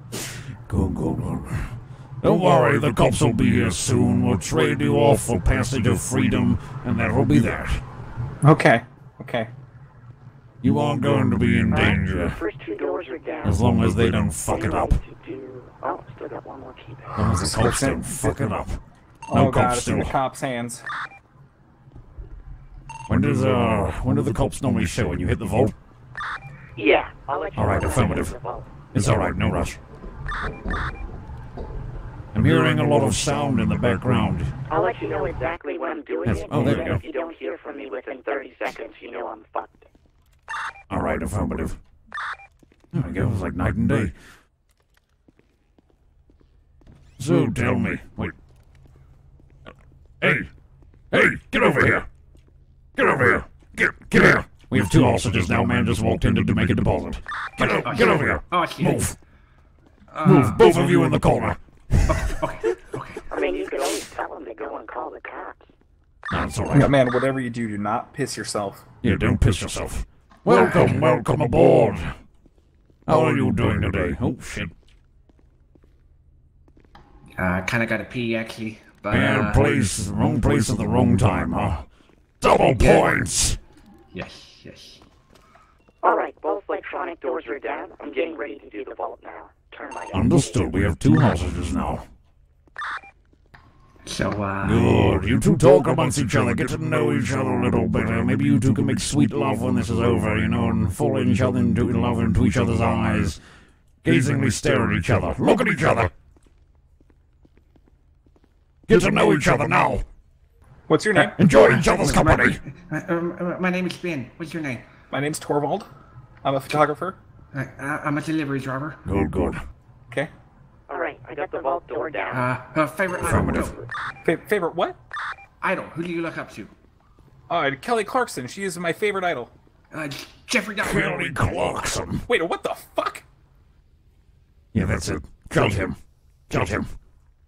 good, good, good. Don't worry, the cops will be here soon. We'll trade you off for passage of freedom, and that will be that. Okay. Okay. You aren't going to be in danger First two doors are down. as long as they don't fuck it up. To do- Oh, still got one more key As long as the cops don't fuck it up. oh No god, cops it's in the cops' hands. When does uh when do the cops normally show when you hit the vault? Yeah, I'll let you All right, know when affirmative. get the vault. It's alright, no rush. I'm hearing a lot of sound in the background. I'll let you know exactly when I'm doing Yes, it. oh, there you go. If you don't hear from me within 30 seconds, you know I'm fucked. Alright, affirmative. There we go, it's like night and day. So tell me, wait. Hey! Hey, get over here! Get over here! Get get here! We have two hostages now, man just walked in to make a deposit. Get, o- get over here! Oh, shit. Move! Uh, Move, both of you in the corner! Okay, okay. I mean, you can always tell them to go and call the cops. No, it's Yeah, man, whatever you do, do not piss yourself. Yeah, don't piss yourself. Welcome, welcome aboard! How are you doing today? Oh, shit. Uh, kind of got to pee actually, but Bad uh, place, wrong place at the wrong time, huh? Double points! yes, yes. All right, both electronic doors are down. I'm getting ready to do the vault now. Turn my Understood, we have two hostages now. So uh, Good, you two talk amongst each other, get to know each other a little better. Maybe you two can make sweet love when this is over, you know, and fall in each other into love into each other's eyes. Gazingly stare at each other. Look at each other! Get to know each other now! What's your name? Enjoy each other's company! uh, um, uh, my name is Ben. What's your name? My name's Torvald. I'm a photographer. Uh, uh, I'm a delivery driver. Good, good. Okay. All right, I got the vault door down. Uh, uh favorite. Affirmative. go. Fa- favorite what? Idol. Who do you look up to? Uh, Kelly Clarkson. She is my favorite idol. Uh, Jeffrey Dahmer. Kelly Clarkson. Wait, what the fuck? Yeah, that's it. Killed him. Killed him.